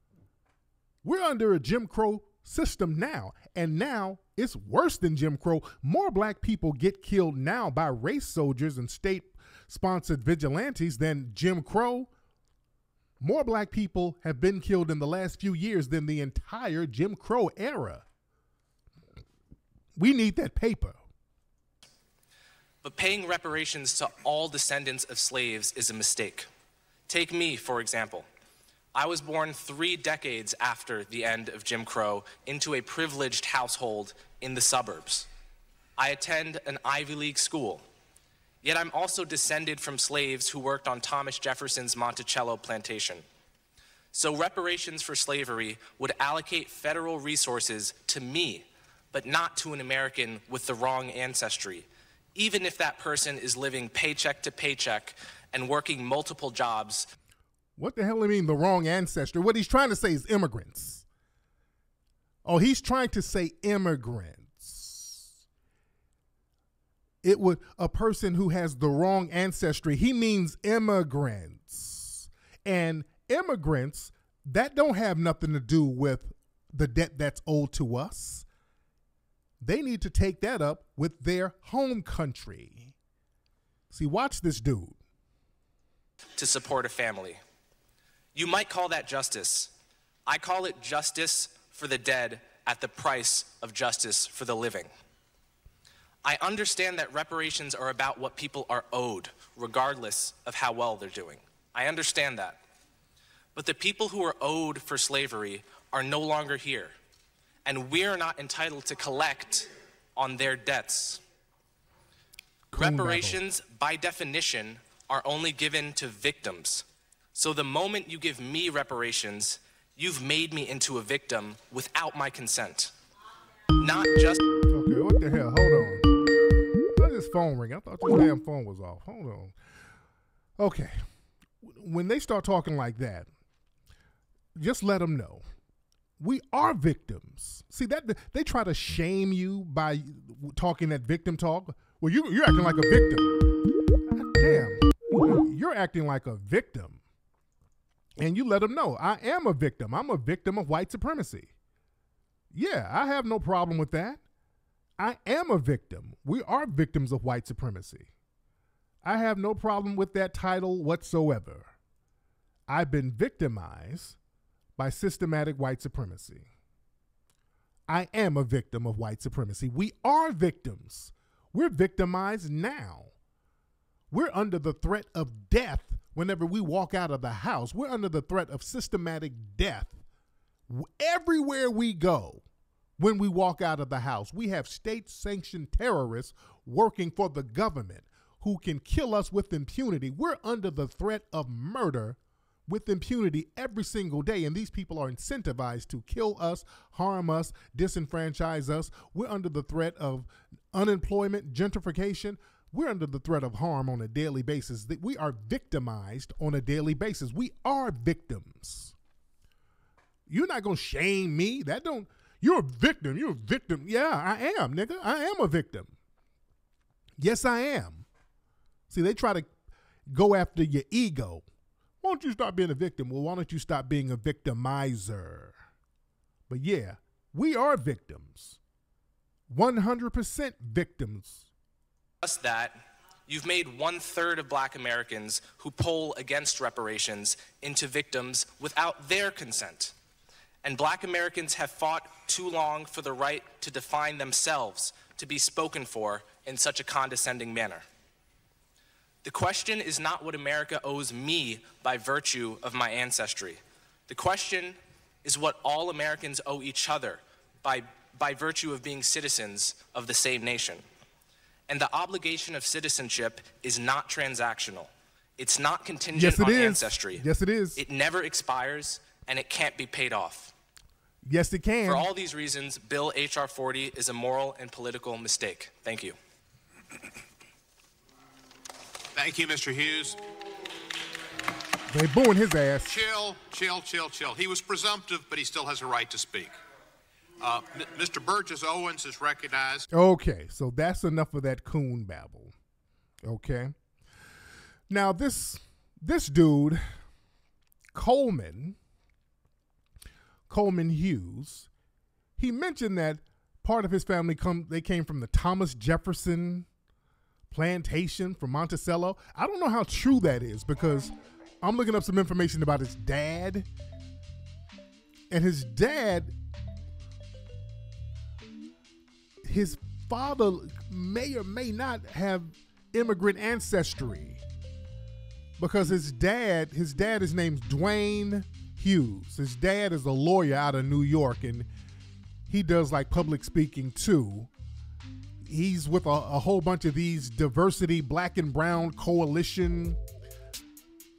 We're under a Jim Crow system now. And now it's worse than Jim Crow. More black people get killed now by race soldiers and state sponsored vigilantes than Jim Crow. More black people have been killed in the last few years than the entire Jim Crow era. We need that paper. But paying reparations to all descendants of slaves is a mistake. Take me, for example. I was born three decades after the end of Jim Crow into a privileged household in the suburbs. I attend an Ivy League school. Yet I'm also descended from slaves who worked on Thomas Jefferson's Monticello plantation. So reparations for slavery would allocate federal resources to me, but not to an American with the wrong ancestry, even if that person is living paycheck to paycheck and working multiple jobs What the hell do you mean the wrong ancestry? What he's trying to say is immigrants. Oh, he's trying to say immigrants. It would a person who has the wrong ancestry. He means immigrants. And immigrants that don't have nothing to do with the debt that's owed to us. They need to take that up with their home country. See, watch this dude. to support a family. You might call that justice. I call it justice for the dead at the price of justice for the living. I understand that reparations are about what people are owed, regardless of how well they're doing. I understand that. But the people who are owed for slavery are no longer here, and we're not entitled to collect on their debts. Reparations, by definition, are only given to victims. So the moment you give me reparations, you've made me into a victim without my consent. Not just. Okay, what the hell? Hold on. Why this phone ring? I thought this damn phone was off. Hold on. Okay. When they start talking like that, just let them know. We are victims. See that they try to shame you by talking that victim talk. Well, you you're acting like a victim. Damn, you're acting like a victim, and you let them know I am a victim. I'm a victim of white supremacy. Yeah, I have no problem with that. I am a victim. We are victims of white supremacy. I have no problem with that title whatsoever. I've been victimized by systematic white supremacy. I am a victim of white supremacy. We are victims. We're victimized now. We're under the threat of death whenever we walk out of the house. We're under the threat of systematic death Everywhere we go, when we walk out of the house, we have state sanctioned terrorists working for the government who can kill us with impunity. We're under the threat of murder with impunity every single day. And these people are incentivized to kill us, harm us, disenfranchise us. We're under the threat of unemployment, gentrification. We're under the threat of harm on a daily basis. That we are victimized on a daily basis. We are victims. You're not gonna shame me. That don't. You're a victim. You're a victim. Yeah, I am, nigga. I am a victim. Yes, I am. See, they try to go after your ego why don't you stop being a victim? Well, why don't you stop being a victimizer? But yeah, we are victims. 100% victims. Just that, you've made one third of black Americans who poll against reparations into victims without their consent. And black Americans have fought too long for the right to define themselves to be spoken for in such a condescending manner. The question is not what America owes me by virtue of my ancestry. The question is what all Americans owe each other by, by virtue of being citizens of the same nation. And the obligation of citizenship is not transactional. It's not contingent yes, it on is. ancestry. Yes, it is. It never expires and it can't be paid off. Yes, it can. For all these reasons, Bill H.R. 40 is a moral and political mistake. Thank you. Thank you, Mr. Hughes. They booing his ass. Chill, chill, chill, chill. He was presumptive, but he still has a right to speak. Uh, Mr. Burgess Owens is recognized. Okay, so that's enough of that coon babble. Okay. Now this this dude, Coleman, Coleman Hughes, he mentioned that part of his family come they came from the Thomas Jefferson plantation from Monticello. I don't know how true that is because I'm looking up some information about his dad. And his dad, his father may or may not have immigrant ancestry because his dad, his dad is named Dwayne Hughes. His dad is a lawyer out of New York and he does like public speaking too he's with a, a whole bunch of these diversity black and brown coalition